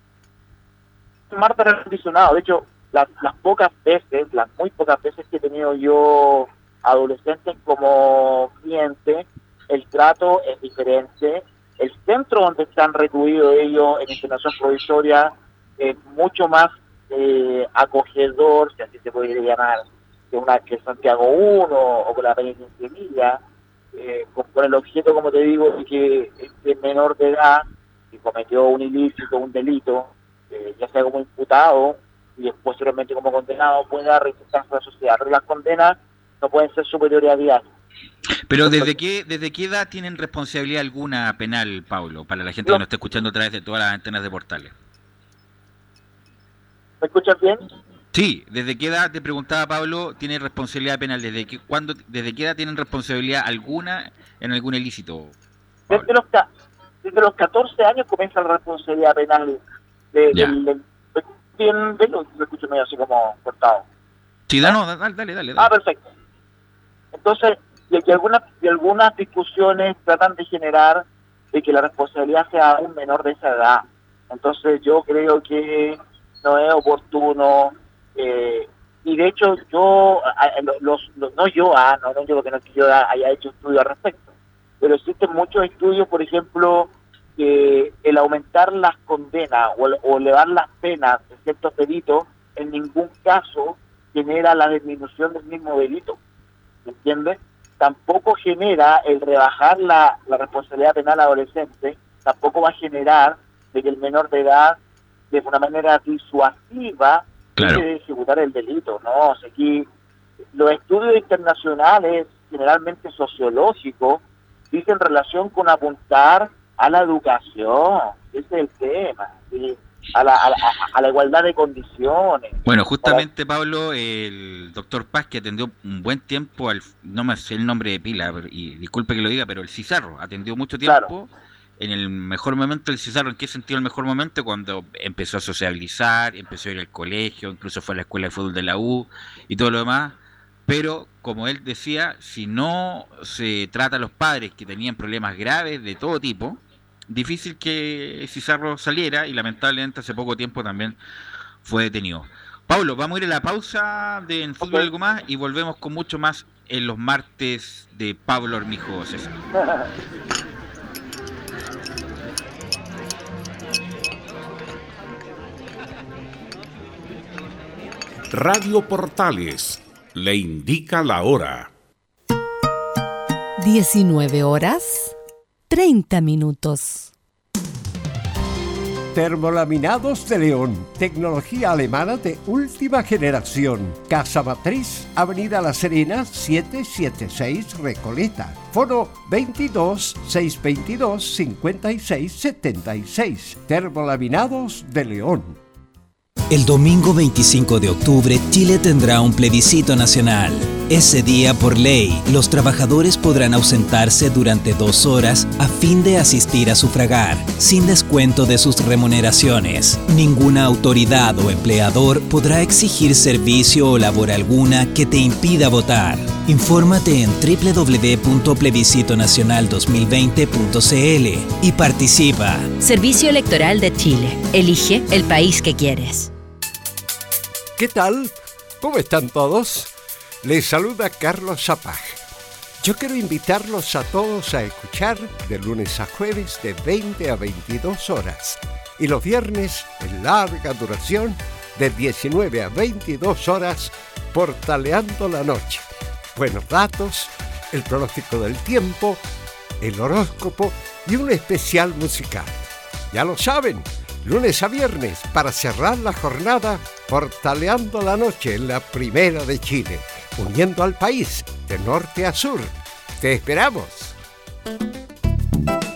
Marta recondicionado. De hecho, las, las pocas veces, las muy pocas veces que he tenido yo adolescentes como cliente, el trato es diferente. El centro donde están recluidos ellos en internación provisoria es mucho más eh, acogedor, si así se puede llamar, que una que Santiago 1 o con la Sevilla, eh, con, el objeto, como te digo, de que este menor de edad que cometió un ilícito, un delito, eh, ya sea como imputado y posteriormente como condenado, pueda reinsertarse a la sociedad. Pero las condenas no pueden ser superiores a 10 Pero ¿desde qué, ¿desde qué edad tienen responsabilidad alguna penal, Pablo, para la gente que nos está escuchando a través de todas las antenas de portales? ¿Me escuchas bien? Sí, ¿desde qué edad, te preguntaba Pablo, tiene responsabilidad penal? ¿Desde qué, cuándo, ¿Desde qué edad tienen responsabilidad alguna en algún ilícito? Desde los, desde los 14 años comienza la responsabilidad penal de, del, bien, lo escucho medio así como cortado. Sí, dale, dale, dale, dale. Ah, perfecto. Entonces, y que algunas, y algunas discusiones tratan de generar de que la responsabilidad sea un menor de esa edad. Entonces yo creo que no es oportuno eh, y de hecho yo los, no yo ah, no, no digo que no que yo haya hecho estudios al respecto pero existen muchos estudios por ejemplo que el aumentar las condenas o, o elevar las penas de ciertos delitos en ningún caso genera la disminución del mismo delito ¿me entiendes? tampoco genera el rebajar la, la responsabilidad penal adolescente tampoco va a generar de que el menor de edad de una manera disuasiva de ejecutar el delito. No, aquí los estudios internacionales, generalmente sociológicos, dicen relación con apuntar a la educación. Ese es el tema. A la, a, la, igualdad de condiciones. Bueno, justamente Pablo, el doctor Paz, que atendió un buen tiempo, al, no me sé el nombre de pila, y disculpe que lo diga, pero el Cizarro atendió mucho tiempo en el mejor momento del Cizarro, ¿en qué sentido el mejor momento? Cuando empezó a socializar, empezó a ir al colegio, incluso fue a la escuela de fútbol de la U y todo lo demás. Pero, como él decía, si no se trata a los padres que tenían problemas graves de todo tipo, difícil que Cizarro saliera y lamentablemente hace poco tiempo también fue detenido. Pablo, vamos a ir a la pausa de en Fútbol Algo Más y volvemos con mucho más en los martes de Pablo Hormijo César. Radio Portales le indica la hora. 19 horas 30 minutos. Termolaminados de León, tecnología alemana de última generación. Casa Matriz, Avenida La Serena, 776 Recoleta. Foro 22 622 56 76. Termolaminados de León. El domingo 25 de octubre, Chile tendrá un plebiscito nacional. Ese día, por ley, los trabajadores podrán ausentarse durante dos horas a fin de asistir a sufragar, sin descuento de sus remuneraciones. Ninguna autoridad o empleador podrá exigir servicio o labor alguna que te impida votar. Infórmate en www.plebiscitonacional2020.cl y participa. Servicio Electoral de Chile. Elige el país que quieres. ¿Qué tal? ¿Cómo están todos? Les saluda Carlos Zapag. Yo quiero invitarlos a todos a escuchar de lunes a jueves de 20 a 22 horas y los viernes en larga duración de 19 a 22 horas portaleando la noche. Buenos datos, el pronóstico del tiempo, el horóscopo y un especial musical. Ya lo saben, lunes a viernes para cerrar la jornada portaleando la noche en la primera de Chile, uniendo al país de norte a sur. Te esperamos.